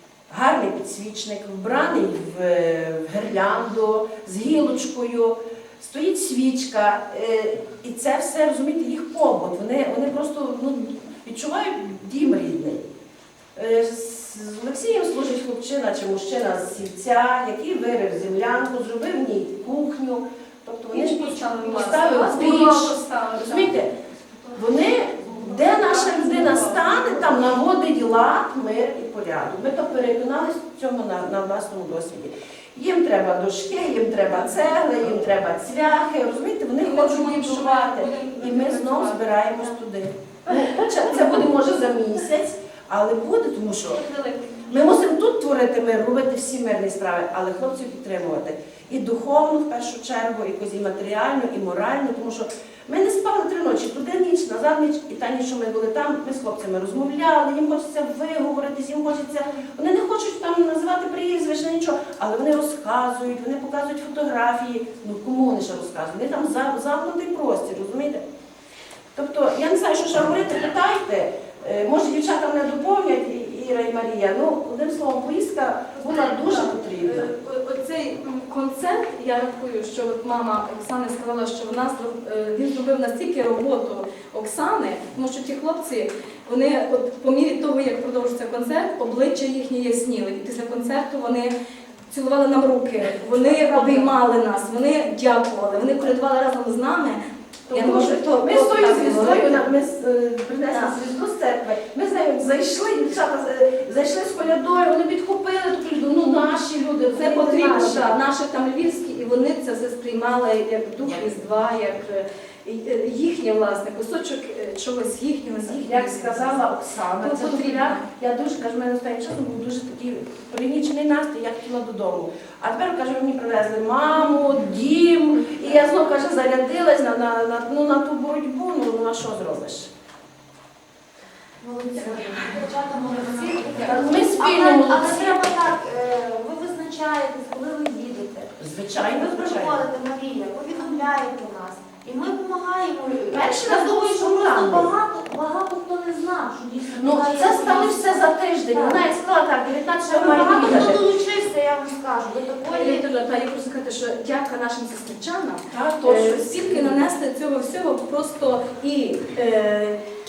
гарний підсвічник, вбраний в, в гирлянду з гілочкою, стоїть свічка. е, І це все, розумієте, їх побут. Вони, вони просто ну, відчувають дім рідний. Е, З Олексієм служить хлопчина чи мужчина з сільця, який вирив землянку, зробив в ній кухню. Тобто вони Піч поставили, піч. Розумієте, вони, де наша людина стане, там наводить лад, мир і порядок. Ми то переконалися в цьому на, на власному досвіді. Їм треба дошки, їм треба цегли, їм треба цвяхи. Розумієте, вони хочуть відчувати. І ми знову збираємось туди. Ну, це буде може за місяць, але буде, тому що ми мусимо тут творити мир, робити всі мирні справи, але хлопців підтримувати. І духовно в першу чергу, якось і матеріально, і морально, тому що ми не спали три ночі, туди ніч, назад ніч, і та ніч, що ми були там, ми з хлопцями розмовляли, їм хочеться виговоритись, їм хочеться. Вони не хочуть там називати прізвища, нічого, але вони розказують, вони показують фотографії. Ну кому вони ще розказують? Вони там за- замкнутий простір, розумієте? Тобто, я не знаю, що ще говорити, питайте. Е, Може, дівчата мене доповнять, Іра і Марія. Ну, одним словом, поїздка була дуже потрібна. О- концерт, я рахую, що от мама Оксани сказала, що вона е, він зробив настільки роботу Оксани, тому що ті хлопці, вони от по мірі того, як продовжується концерт, обличчя їхні ясніли. І після концерту вони цілували нам руки, вони обіймали нас, вони дякували, вони колядували разом з нами. Я не можу то Ми з тою звіздою, на- ми з- е, принесли Так. звізду з церкви. Ми з нею зайшли, дівчата е, зайшли з колядою, вони підхопили ту люди, ну наші люди, Це потрібно, наші. да, наші там львівські, і вони це все сприймали як дух Різдва, як два, як е, їхнє власне кусочок е, чогось їхнього з їхнього. Як сказала Оксана, Ну, це потрібно. Я дуже кажу, в мене останнім часом був дуже такий пригнічений настрій, я хотіла додому. А тепер каже, мені привезли маму, дім, і я знову каже, зарядилась на, на, на, ну, на ту боротьбу, ну, ну а що зробиш? Молодці. Дівчата молодці. Ми спільно Але- Але молодці. треба так, е, ви визначаєтесь, коли ви їдете. Звичайно, Ви звичайно. приходите, Марія, повідомляєте нас. І ми допомагаємо. Перший Я раз думаю, що просто багато, багато хто не знав, що дійсно Ну, це сталося все за тиждень. Так. Вона і сказала так, 19 Це має багато хто долучився, я вам скажу, до такої. Та я хочу сказати, що дяка нашим сестричанам, Так, Е, точно. Стільки нанесли цього всього, просто і е,